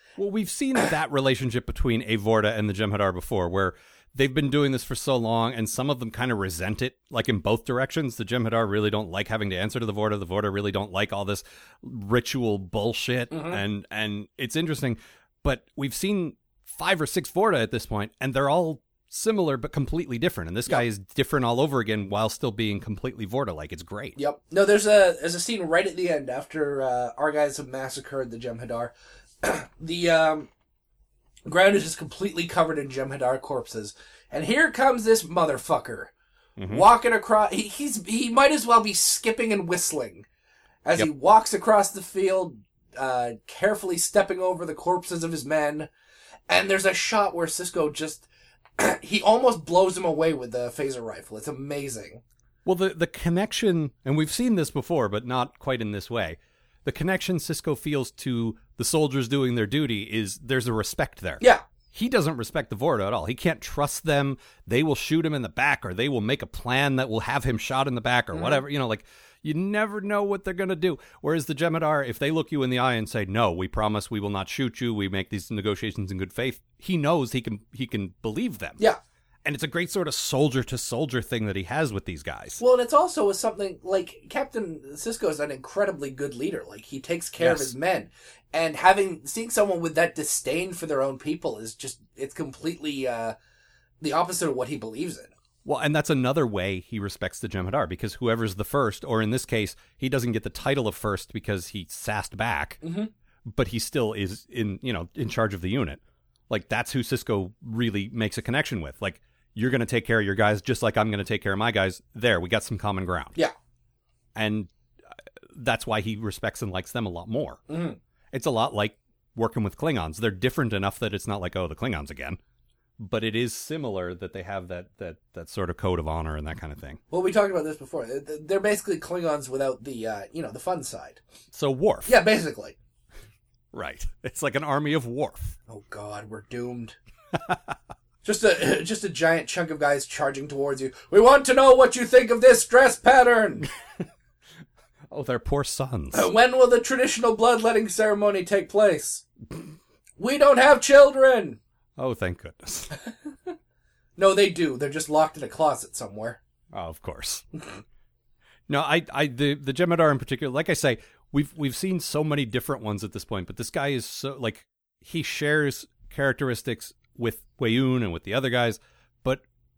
Well, we've seen that relationship between Avorta and the Jem'Hadar before, where they've been doing this for so long, and some of them kind of resent it, like in both directions. The Jem'Hadar really don't like having to answer to the Vorta. The Vorta really don't like all this ritual bullshit, and and it's interesting. But we've seen five or six Vorta at this point, and they're all similar but completely different. And this guy is different all over again while still being completely Vorta. Like it's great. Yep. No, there's a there's a scene right at the end after uh, our guys have massacred the Jem'Hadar. the um, ground is just completely covered in Jem'Hadar corpses, and here comes this motherfucker walking across. He, he's he might as well be skipping and whistling as he walks across the field, uh, carefully stepping over the corpses of his men. And there's a shot where Cisco just he almost blows him away with the phaser rifle. It's amazing. Well, the the connection, and we've seen this before, but not quite in this way. The connection Cisco feels to the soldiers doing their duty is there's a respect there. Yeah. He doesn't respect the Vorta at all. He can't trust them. They will shoot him in the back, or they will make a plan that will have him shot in the back, Mm-hmm. or whatever. You know, like you never know what they're going to do. Whereas the Jemadar, if they look you in the eye and say, "No, we promise we will not shoot you. We make these negotiations in good faith," he knows he can he can believe them. Yeah. and it's a great sort of soldier to soldier thing that he has with these guys. Well, and it's also with something like Captain Cisco is an incredibly good leader. Like he takes care of Yes. his men, and having seeing someone with that disdain for their own people is just it's completely uh, the opposite of what he believes in. Well, and that's another way he respects the Jem'Hadar because whoever's the first, or in this case, he doesn't get the title of first because he sassed back, but he still is in you know in charge of the unit. Like that's who Cisco really makes a connection with. Like you're going to take care of your guys just like I'm going to take care of my guys. There, we got some common ground, Yeah, and uh, that's why he respects and likes them a lot more. It's a lot like working with Klingons. They're different enough that it's not like oh the Klingons again. But it is similar that they have that, that, that sort of code of honor and that kind of thing. well, we talked about this before. Th- th- They're basically Klingons without the uh, you know the fun side. So Worf. Yeah, basically. Right. It's like an army of Worf. Oh God, we're doomed. just a just a giant chunk of guys charging towards you. We want to know what you think of this dress pattern. Oh, they're poor sons. Oh. When will the traditional bloodletting ceremony take place? We don't have children! Oh, thank goodness. No, they do. They're just locked in a closet somewhere. Oh, of course. no, I, I, the the Jemadar in particular. Like I say, we've we've seen so many different ones at this point, but this guy is so like he shares characteristics with Wayun and with the other guys, but